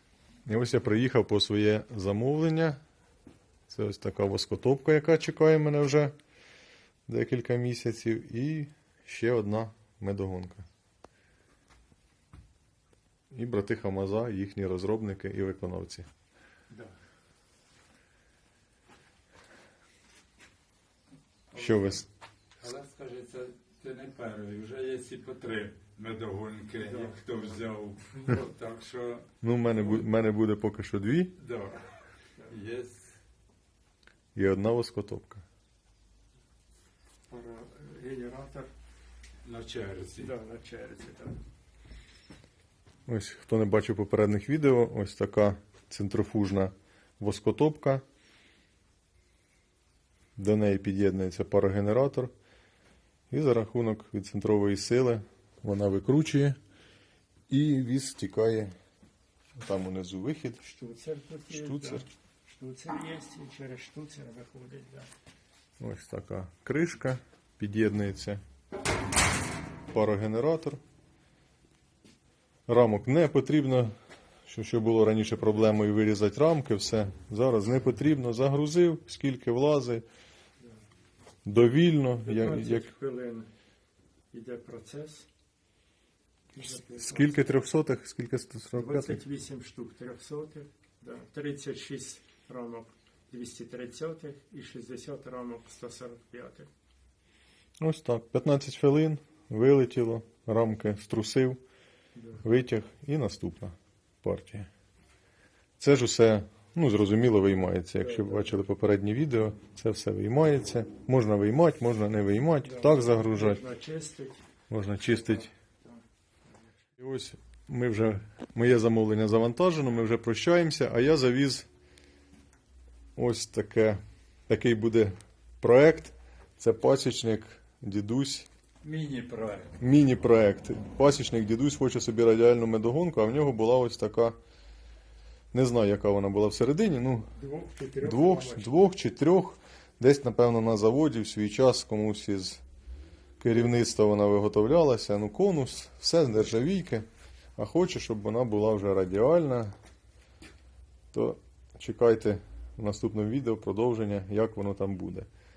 І ось я приїхав по своє замовлення. Це ось така воскотопка, яка чекає мене вже декілька місяців. І ще одна медогонка. І брати Хамаза, їхні розробники і виконавці. Да. Що ви? с- Але скажи, це, це не перший, вже є і по три медогонки, як хто взяв. От, так що, Ну, в мене, бу- в мене буде поки що дві да, є і одна воскотопка. Пара- Генератор на черзі. да, на черзі. Так. Ось, хто не бачив попередніх відео, ось така центрофужна воскотопка. До неї під'єднується парогенератор. І за рахунок відцентрової сили вона викручує і віз стікає. Там унизу вихід. Штуцер тут є. Штуцер. Да. Штуцер є, і через штуцер виходить. Да. Ось така кришка. Під'єднується парогенератор. Рамок не потрібно. Що, що було раніше проблемою вирізати рамки, все. Зараз не потрібно. Загрузив, скільки влазить. Довільно. Я, 15 як, хвилин йде процес. Скільки трьохсотих, скільки 145? 28 штук 300, да. 36 рамок 230 і 60 рамок 145. Ось так. 15 хвилин, вилетіло, рамки струсив, Да. витяг і наступна партія. Це ж усе, ну, зрозуміло, виймається. Якщо ви бачили попереднє відео, це все виймається. Можна виймати, можна не виймати, так загружати, Можна чистити. І ось ми вже, моє замовлення завантажено, ми вже прощаємося, а я завіз ось таке, такий буде проект. Це пасічник, дідусь. Міні-проект. Міні-проект. Пасічник дідусь хоче собі радіальну медогонку, а в нього була ось така. Не знаю, яка вона була всередині. Ну, Двох чи трьох двох, двох чи трьох. Десь, напевно, на заводі в свій час комусь із керівництва вона виготовлялася. Ну, конус, все з нержавійки. А хоче, щоб вона була вже радіальна. То чекайте в наступному відео продовження, як воно там буде.